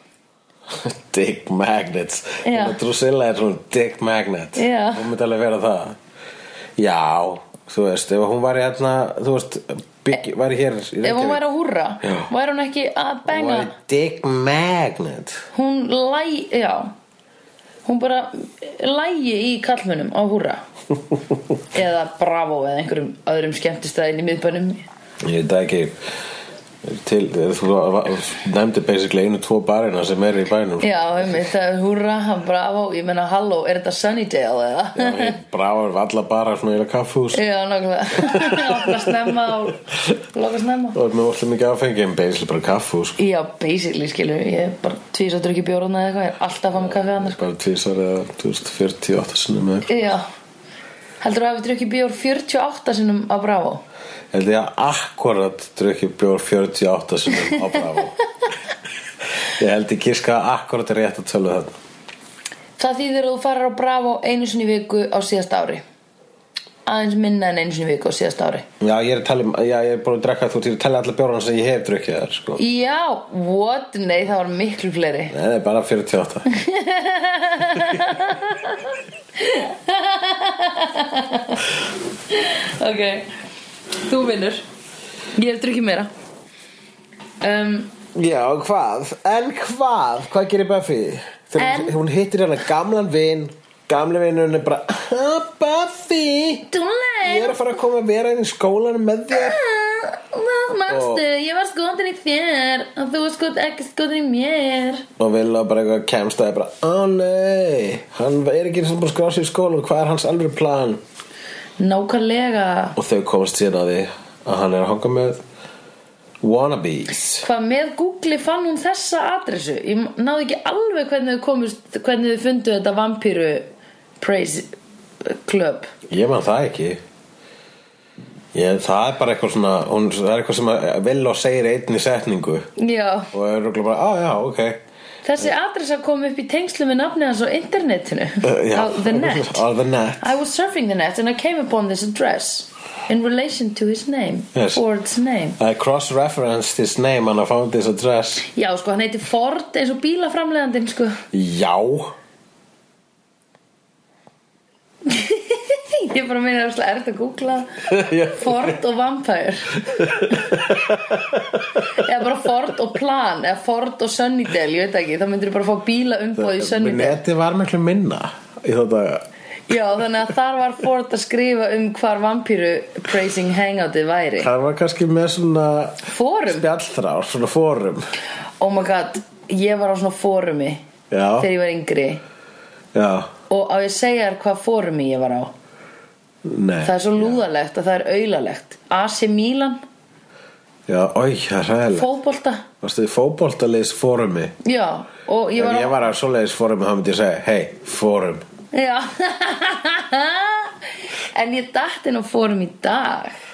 Dick magnets Já. Þannig að Drusilla er svona dick magnet Já. Hún myndi alveg vera það Já, þú veist, ef hún var hérna Þú veist, bygg, var hér ef hún væri að húrra Já. væri hún ekki að benga Hún var dick magnet hún læ, já hún bara lægi í kallmönum á húra eða bravo eða einhverjum öðrum skemmtistæðin í miðbænum Ég veit það ekki til, þú nefndi basically einu tvo barina sem er í bænum já, um, þetta er húra, bravo ég menna halló, er þetta Sunnydale eða? Bráður valla bara svona eila kaffhús já, nákvæmlega lokar snemma og lokar snemma og með alltaf mikið áfengi en basically bara sko. kaffhús já, basically skilur við, ég er bara tvís að drukja bjórna eða eitthvað, ég er alltaf að fá mig kaffi annars bara tvisar eða þú veist, 48 sinni með já, heldur þú að við drukja bjór 48 sinnum á bravo? held ég að akkurat drukki bjór 48 sinnum á Bravo ég held ég kiska akkurat rétt að tölu þarna Það þýðir að þú farir á Bravo einu sinni í viku á síðast ári aðeins minna en einu sinni í viku á síðast ári já ég er að tala um, já ég er búin að drekka þú til að tala alla bjórna sem ég hef drukkið þar sko. Já, what? Nei, það var miklu fleiri nei, nei, bara 48 Ok, þú vinnur Ég hef drukkið meira um, já, hvað, en hvað hvað gerir Buffy? þegar En- hún- hún hittir hérna gamlan vin gamli vinurinn er bara "Ah, Buffy, ég Dúnlein er að fara að koma að vera inn í skólanum með þér Manstu, Ah, ég var skotin í þér og þú var skot, ekki skotin í mér og Villa bara eitthvað kemst að bara, ó nei, hann er ekki sem bara að skrá sig í skólan, hvað er hans alveg plan? Nákvæmlega Og þau komst síðan að því að hann er að hanga með wannabes. Hvað með Google fann hún þessa adressu? Ég náði ekki alveg hvernig þau komust, hvernig þau fundu þetta vampíru praise club. Ég man það ekki. Ég, það er bara eitthvað svona, hún, það er eitthvað sem að Villa segir í einni setningu Já, og er rúglega bara, á já, ok. þessi adressa kom upp í tengslu með nafni hans á internetinu. Uh, já. Á the net. Á the net. I was surfing the net and I came upon this address in relation to his name. Yes. Ford's name. I cross-referenced his name and I found this address. Já, sko, hann heiti Ford eins og bílaframlegandinn, sko. Já. Ég bara meina að það er þetta að googla. Já. Ford og Vampire eða bara Ford og Plan eða Ford og Sunnydale, ég veit ekki þá myndir bara fá bíla umbóð í Sunnydale Neti var miklu minna í þá daga. já, þannig að þar var Ford að skrifa um hvar vampíru praising hangoutið væri Það var kannski með svona fórum, spjallþrár, svona fórum oh my god ég var á svona fórumi Já, þegar ég var yngri já, og á ég að segja þér hvað fórumi ég var á nei það er svo lúðalegt að það er auðalegt AC Milan, Já, oi, það er ræðilega fótbolta Varstu í fótboltaleis fórumi já, og ég Ef var á ég var að svoleiðis fórumi þá myndi ég segja Hei, fórum Já En ég datt inn á fórum í dag